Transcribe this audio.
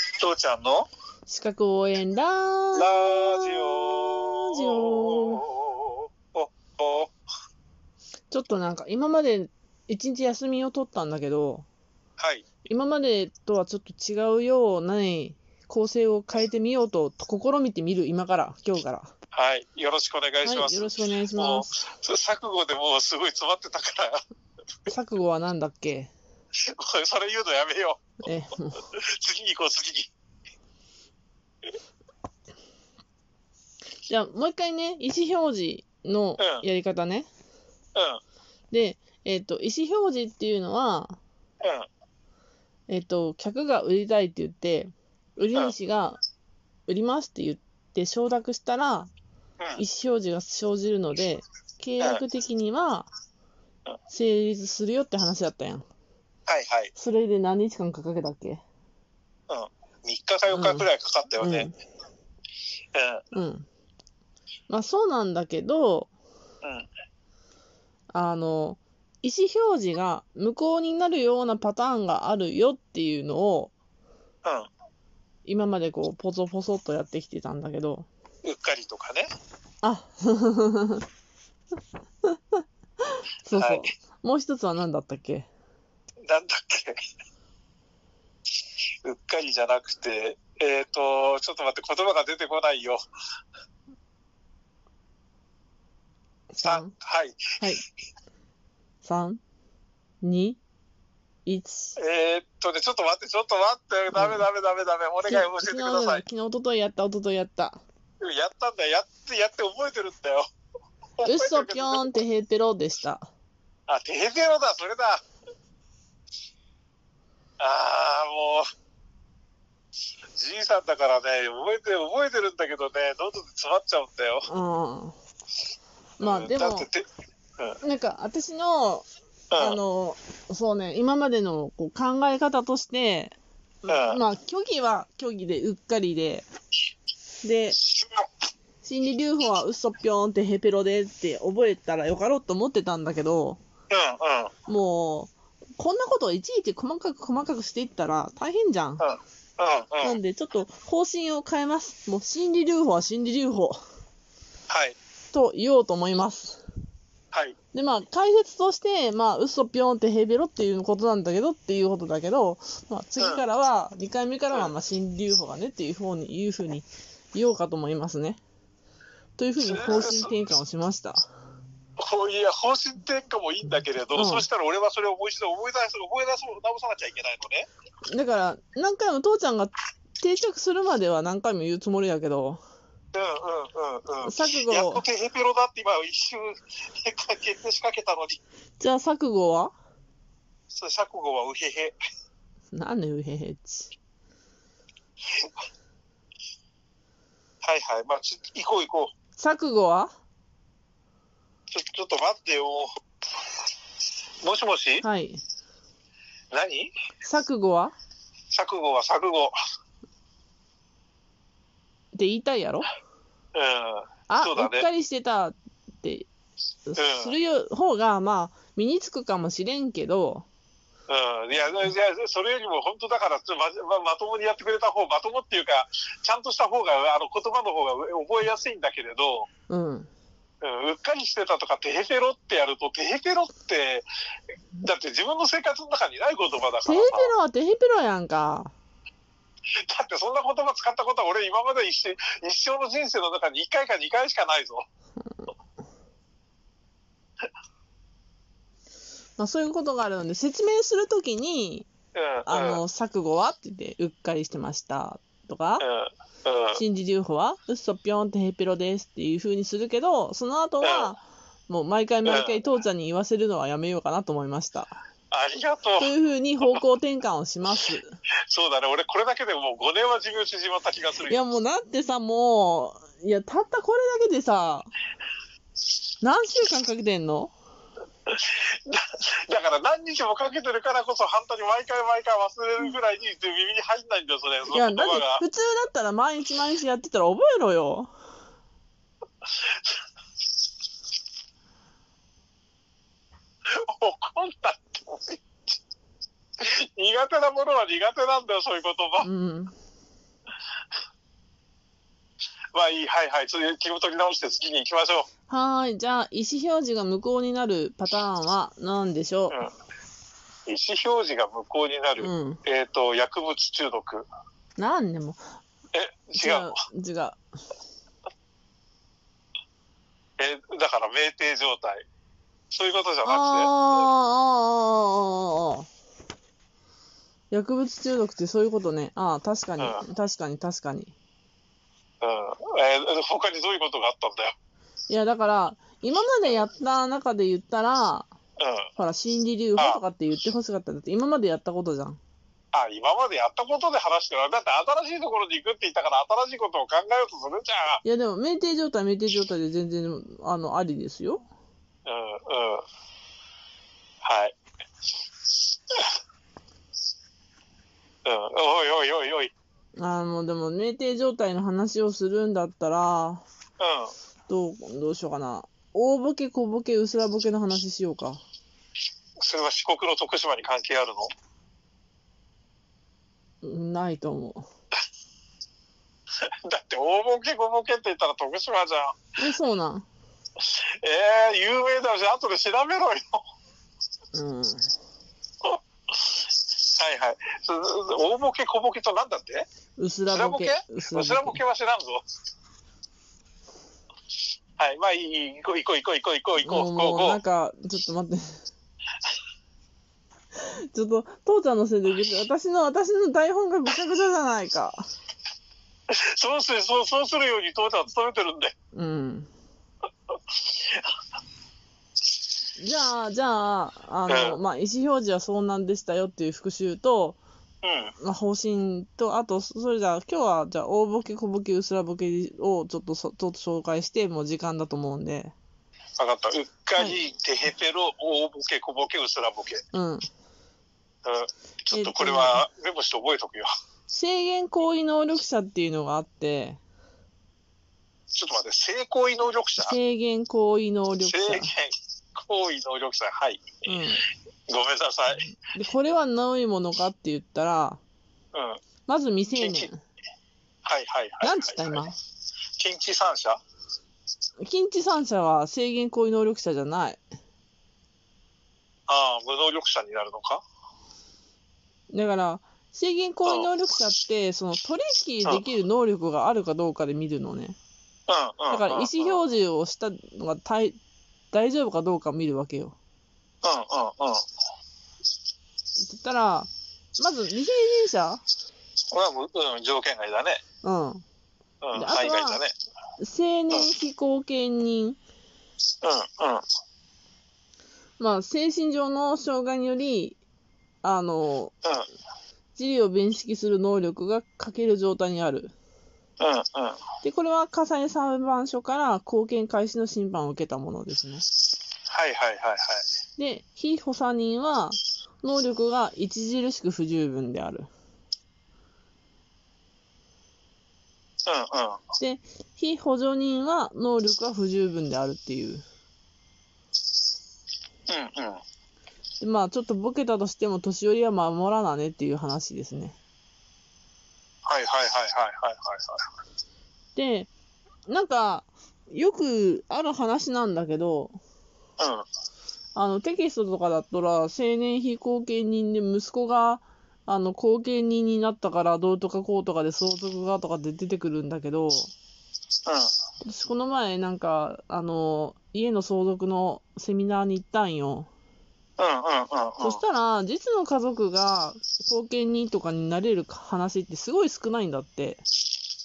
父ちゃんの資格応援ララージオラジオおおちょっとなんか今まで一日休みを取ったんだけどはい今までとはちょっと違うようなね構成を変えてみようと試みてみる今から今日からはいよろしくお願いしはまいす、よろしくお願いしますもう錯誤でもうすごい詰まってたから錯誤はなんだっけもう それ言うのやめよえもうう次に行こう次にじゃあもう一回ね意思表示のうんやり方ね、うんでえっ、と意思表示っていうのはうんえっと、客が売りたいって言って、売り主が売りますって言って承諾したら、う意ん思表示が生じるので、契約的にはうん成立するよって話だったやん。はいはいそれで何日間かかけたっけ3日か4日くらいかかったよねうん。うん。まあそうなんだけど、うんうんあの、意思表示が無効になるようなパターンがあるよっていうのを、うん今までこう、ポソポソっとやってきてたんだけど、うっかりとかねあそうそう、はいもう一つは何だったっけなんだっけうっかりじゃなくてえっ、とちょっと待って言葉が出てこないよ3 3はいはい3 2 1えーっとね、ちょっと待って、ちょっと待って、ダメダメダメダメ、お願い教えてください。昨日昨日一昨日やった一昨日やったやったんだよ、やって、やって覚えてるん だよ。うっそぴょん。ーんってヘーペロでしたあ、テヘペロだ、それだ。あー、もう。じいさんだからね、覚えて、覚えてるんだけどね、喉で詰まっちゃうんだよ。うんまうあんでだっもてて、なんか私のあうん、のそうね今までのこう考え方としてうんまあ虚偽は虚偽でうっかりでで心理留保は嘘っぴょーんってヘペロでって覚えたらよかろうと思ってたんだけど、うん、うん。もう、こんなことをいちいち細かく細かくしていったら大変じゃん。うん、なうん、んで、ちょっと方針を変えます。もう心理留保は心理留保はい、と言おうと思います。はい、で、まあ、解説として、まあ、嘘ぴょんってヘペロっていうことなんだけどっていうことだけど、まあ、次からは、2回目からは、まあ、心理留保がねっていう方に、いうふうに言おうかと思いますね。というふうに方針転換をしました。こういや方針転換もいいんだけれど、うんそしたら俺はそれをもう一度思い出す、思い出す、直さなきゃいけないのだね。から、何回も父ちゃんが定着するまでは何回も言うつもりだけど、うんうんうんうん。錯やっ誤と、テヘペロだって今一瞬、決定しかけたのに、じゃあ錯誤はそれ錯誤はウヘヘ。なんでウヘヘチはいはい、まあ、ちょ行こう行こう。錯誤はちょちょっと待ってよ。もしもしはい。何錯誤は錯誤は錯誤。って言いたいやろうん。あ、そうだねうっかりしてたって、するよ方が、まあ、身につくかもしれんけど、うん、いや、いや、それよりも本当だから、ちょまままともにやってくれた方、まともっていうか、ちゃんとした方が、あの、言葉の方が覚えやすいんだけれど、うん。うんうっかりしてたとか、テヘペロってやると、テヘペロって、だって自分の生活の中にない言葉だテかヘペらさ、ロはテヘペロやんか。だってそんな言葉使ったことは、俺、今まで一生一生の人生の中に1回か2回しかないぞ。まあ、そういうことがあるので、説明するときに、うん、うんあの、錯誤はって言って、うっかりしてましたとか、うん、うん、心理留保は、うっそぴょんってヘペロですっていうふうにするけど、その後は、もう毎回毎回父ちゃんに言わせるのはやめようかなと思いました。ありがととう。いうふうに方向転換をし ます。そうだね、俺、これだけでもう5年は自分縮まった気がするいやもうだってさ、もう、いや、たったこれだけでさ、何週間かけてんのだから何日もかけてるからこそ、本当に毎回毎回忘れるぐらいに耳に入んないんだよ、それ、そいや、だっの言て葉が。普通だったら毎日毎日やってたら覚えろよ。怒んなって。苦手なものは苦手なんだよ、そういう言葉。うん。まあいい、はいはい。それ気を取り直して次に行きましょう。はーい。じゃあ、意思表示が無効になるパターンは何でしょ意思表示が無効になうる。うん。えっ、と、薬物中毒。なんでも。え、違うの。う。違う。えーだから、酩酊状態。そういうことじゃあーあーあーあーあー薬物中毒ってそういうことね。ああ、確かに、う確かに、確かに。なくて、うんえー他にどういうことがあったんだいや、だから、今までやった中で言ったら、よ。うん。ほら、心理流法とかって言ってほしかったんだって、今までやったことじゃん。あ、今までやったことで話してる。だって新しいところに行くって言ったから、新しいことを考えようとするじゃいや、でも、酩酊状態、酩酊状態で全然、あの、ありですよ。ん。うん、うん。はい。うん、おいおいおいおい。うん。あの、でも、酩酊状態の話をするんだったら、どう、どうしようかな。大ボケ、小ボケ、薄らボケの話しようか。それは四国の徳島に関係あるの ないと思う。だって大ボケ小ボケって言ったら徳島じゃん。え、そうなん。えー、有名だし、後で調べろよ。 うん。はいはい。そ大ボケ小ボケとなんだって薄らボケ。薄それボケは知らんぞ。はい、まあいいいい、行こう行こう行こう行こう行こう行こもうう行こうもうなんか、ちょっと待って。ちょっと、父ちゃんのせいでぐちゃ、私の、私の台本がぐちゃぐちゃじゃないか。そうする、そう、そうするように父ちゃんは努めてるんで。うん。じゃあ、じゃあ、あの、うんまあ、意思表示はそうなんでしたよっていう復習と、うん。まあ、方針と、あと、そそれじゃあ、今日は、じゃあ、大ボケ、小ボケ、薄らボケをちょっとそ、ちょっと紹介して、もう時間だと思うんで。分かった。うっかり、てへぺろ、大ボケ小ボケ、うすらボケ。うん。うん。ちょっとこれはメモして覚えとくよ。制限行為能力者っていうのがあって、ちょっと待って、性行為能力者制限行為能力性者。行為能力者。はい。うん。ごめんなさい。で、これはどういうものかって言ったら、うん。はいまず未成年禁。はいはい、はい。なんつった今。近畿三者禁止三者は制限行為能力者じゃない。ああ、無能力者になるのかだから、制限行為能力者って、その取引できる能力があるかどうかで見るのね。うんうん。だから意思うんうんうん。表示をしたのが大大丈夫かどうかを見るわけよ。こだったら、まず未成年者れはむ、うん、条件外だね。うん。うん、であとは海外だね。成年非公権人。うんうん。まあ、精神上の障害により、あの、うん地理を辨識する能力が欠ける状態にある。うんうん。で、これは火災裁判所から貢献開始の審判を受けたものですね。はいはいはいはい。で、被補佐人は能力が著しく不十分である。うんうん。で、被補助人は能力が不十分であるっていう。うんうん。でまあ、ちょっとボケたとしても年寄りは守らなねっていう話ですね。はいはいはいはいはいはいで、なんか、よくある話なんだけど、はい。うん。あの、テキストとかだったら、青年非後見人で息子が、あの、後見人になったから、どうとかこうとかで相続がとかで出てくるんだけど、う私この前なんか、あの、家の相続のセミナーに行ったんよ。んうんうんうんうん。そしたら、実の家族が後見人とかになれる話ってすごい少ないんだって。